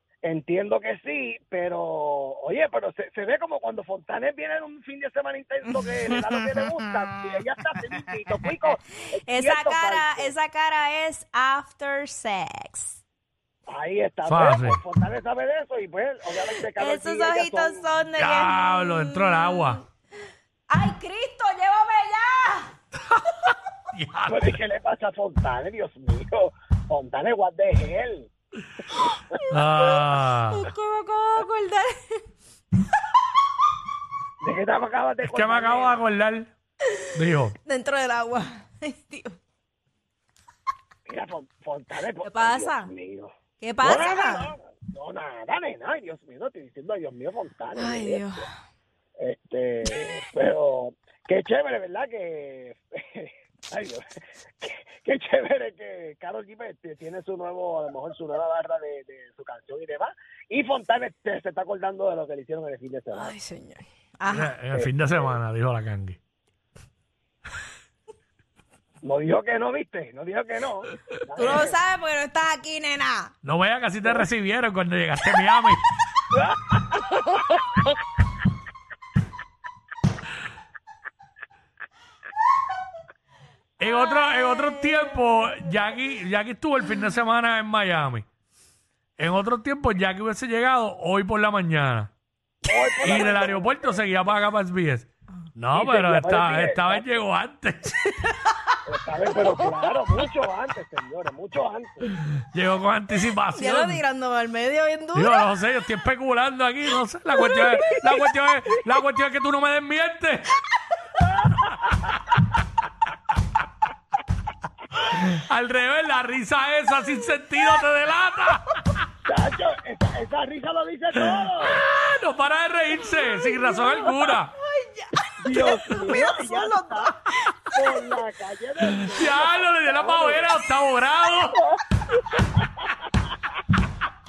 entiendo que sí, pero oye, pero se, se ve como cuando Fontanes viene en un fin de semana intenso que le da lo que le gusta. Y ella está así, mismito, cuico. Esa Cierto, cara, falso. esa cara es after sex. Ahí está. Fácil. pues, Fontanes sabe de eso y pues, obviamente, Karol G y Esos ella ojitos son de Diablo, dentro del agua. ¡Ay, Cristo, llévame ya! Diablo. Pero, Pues, ¿y ¿Qué le pasa a Fontane, Dios mío? Fontane, what the hell? Ah. Es que me acabo de acordar. ¿De qué te acabas de Es que me acordar, acabo de nena? acordar. Dijo. Dentro del agua. Ay, Dios. Mira, Fon- Fontane... por- pasa? Dios mío. ¿Qué No, nada, pasa? No, no, nada, nena. Ay, Dios mío, estoy diciendo, ay, Dios mío, Fontane. Ay, Dios. Este, pero qué chévere, ¿verdad? Que... Ay, Dios. Qué, qué chévere que Carol G pues, tiene su nuevo, a lo mejor su nueva barra de, de su canción y demás. Y Fontane este, se, se está acordando de lo que le hicieron en el fin de semana. Ay, señor. Ajá. eh, En el fin de semana, dijo la cangue. No dijo que no, ¿viste? No dijo que no. Tú eh. lo sabes porque no estás aquí, nena. No vaya que así te recibieron cuando llegaste a Miami. En otro, en otro tiempo, Jackie, Jackie estuvo el fin de semana en Miami. En otros tiempos, ya que hubiese llegado hoy por la mañana. y en el aeropuerto seguía para acá para SBS. No, Sí, pero seguía para esta, SBS, esta vez exacto. llegó antes. ¿sabes? Pero claro, mucho antes, señores, mucho antes. llegó con Ya lo anticipación. tirando al medio bien duro. Digo, no sé, yo estoy especulando aquí, no sé. La cuestión es, la cuestión es, la cuestión es que tú no me desmientes. Al revés, la risa esa sin sentido te delata. Chacho, esa, esa risa lo dice todo. Ah, No para de reírse, sin razón alguna. Dios mío, ya está por la calle de... Ya, lo le dio la pavera, está borrado.